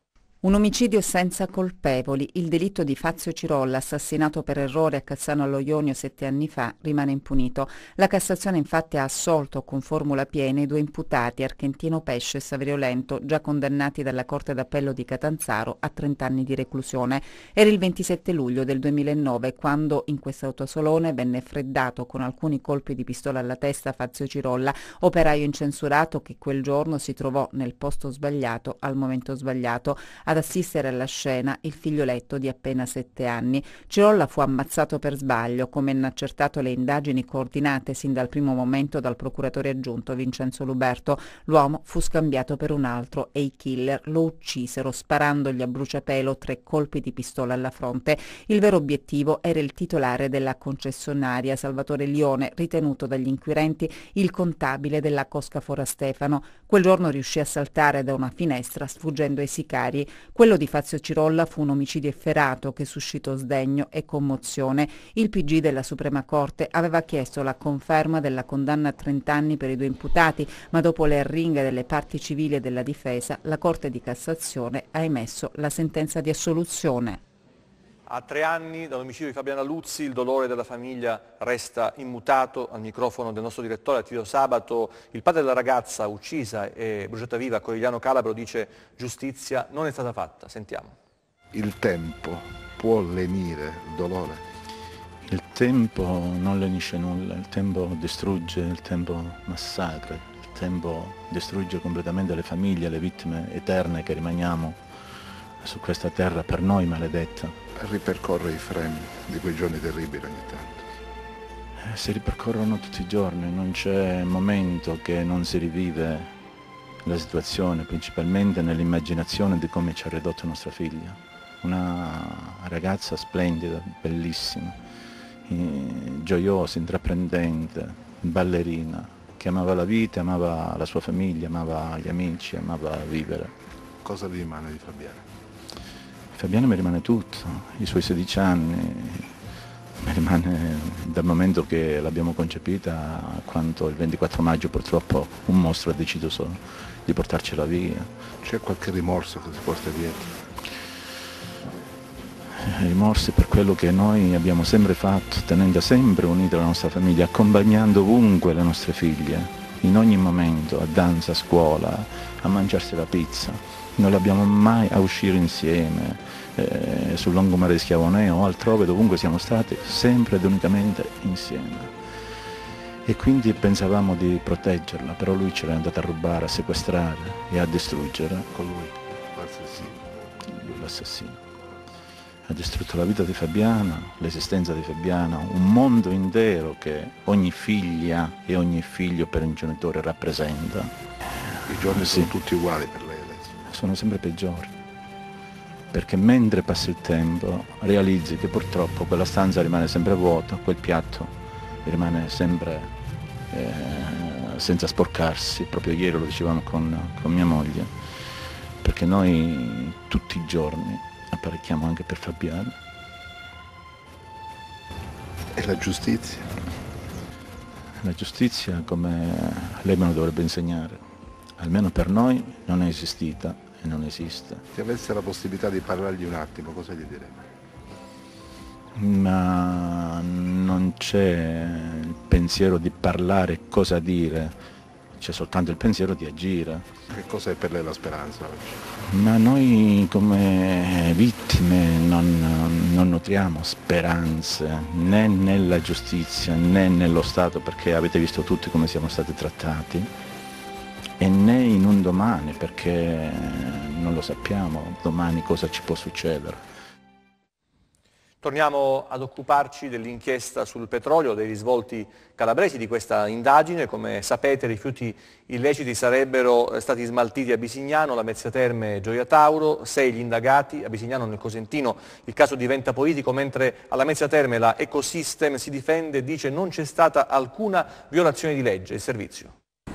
Un omicidio senza colpevoli. Il delitto di Fazio Cirolla, assassinato per errore a Cassano allo Ionio sette anni fa, rimane impunito. La Cassazione infatti ha assolto con formula piena i due imputati, Argentino Pesce e Saverio Lento, già condannati dalla Corte d'Appello di Catanzaro a 30 anni di reclusione. Era il 27 luglio del 2009 quando in questo autosolone venne freddato con alcuni colpi di pistola alla testa Fazio Cirolla, operaio incensurato che quel giorno si trovò nel posto sbagliato al momento sbagliato ad assistere alla scena il figlioletto di appena sette anni. Cirolla fu ammazzato per sbaglio, come hanno accertato le indagini coordinate sin dal primo momento dal procuratore aggiunto Vincenzo Luberto. L'uomo fu scambiato per un altro e i killer lo uccisero sparandogli a bruciapelo tre colpi di pistola alla fronte. Il vero obiettivo era il titolare della concessionaria Salvatore Lione, ritenuto dagli inquirenti il contabile della Cosca Fora Stefano. Quel giorno riuscì a saltare da una finestra sfuggendo ai sicari. Quello di Fazio Cirolla fu un omicidio efferato che suscitò sdegno e commozione. Il PG della Suprema Corte aveva chiesto la conferma della condanna a 30 anni per i due imputati, ma dopo le arringhe delle parti civili e della difesa, la Corte di Cassazione ha emesso la sentenza di assoluzione. A tre anni dall'omicidio di Fabiana Luzzi il dolore della famiglia resta immutato. Al microfono del nostro direttore Attilio Sabato il padre della ragazza uccisa e bruciata viva Corigliano Calabro dice giustizia non è stata fatta. Sentiamo. Il tempo può lenire il dolore? Il tempo non lenisce nulla, il tempo distrugge, il tempo massacra, il tempo distrugge completamente le famiglie, le vittime eterne che rimaniamo su questa terra per noi maledetta ripercorre i frame di quei giorni terribili ogni tanto? Eh, si ripercorrono tutti i giorni, non c'è momento che non si rivive la situazione, principalmente nell'immaginazione di come ci ha ridotto nostra figlia. Una ragazza splendida, bellissima, gioiosa, intraprendente, ballerina, che amava la vita, amava la sua famiglia, amava gli amici, amava vivere. Cosa gli rimane di Fabiana? Fabiano mi rimane tutto, i suoi 16 anni, mi rimane dal momento che l'abbiamo concepita a quanto il 24 maggio purtroppo un mostro ha deciso solo di portarcela via. C'è qualche rimorso che si porta dietro? Eh, rimorsi per quello che noi abbiamo sempre fatto, tenendo sempre unita la nostra famiglia, accompagnando ovunque le nostre figlie, in ogni momento, a danza, a scuola, a mangiarsi la pizza. Non l'abbiamo mai a uscire insieme, eh, sul lungomare di Schiavoneo o altrove, dovunque siamo stati, sempre ed unicamente insieme. E quindi pensavamo di proteggerla, però lui ce l'è andato a rubare, a sequestrare e a distruggere. Colui, l'assassino. Lui l'assassino. Ha distrutto la vita di Fabiana, l'esistenza di Fabiana, un mondo intero che ogni figlia e ogni figlio per un genitore rappresenta. I giorni sì. sono tutti uguali per lei. Sono sempre peggiori perché mentre passa il tempo realizzi che purtroppo quella stanza rimane sempre vuota, quel piatto rimane sempre eh, senza sporcarsi, proprio ieri lo dicevamo con, con mia moglie, perché noi tutti i giorni apparecchiamo anche per Fabiano. E la giustizia? La giustizia, come lei me lo dovrebbe insegnare, almeno per noi non è esistita e non esiste. Se avesse la possibilità di parlargli un attimo, cosa gli direbbe? Ma non c'è il pensiero di parlare cosa dire, c'è soltanto il pensiero di agire. Che cosa è per lei la speranza oggi? Ma noi come vittime non, non nutriamo speranze né nella giustizia né nello Stato perché avete visto tutti come siamo stati trattati e né in un domani perché non lo sappiamo domani cosa ci può succedere. Torniamo ad occuparci dell'inchiesta sul petrolio, dei risvolti calabresi di questa indagine. Come sapete rifiuti illeciti sarebbero stati smaltiti a Bisignano, la Mezzia Terme Gioia Tauro, sei gli indagati a Bisignano nel Cosentino, il caso diventa politico mentre alla Mezzia Terme la Ecosystem si difende e dice non c'è stata alcuna violazione di legge. Il servizio.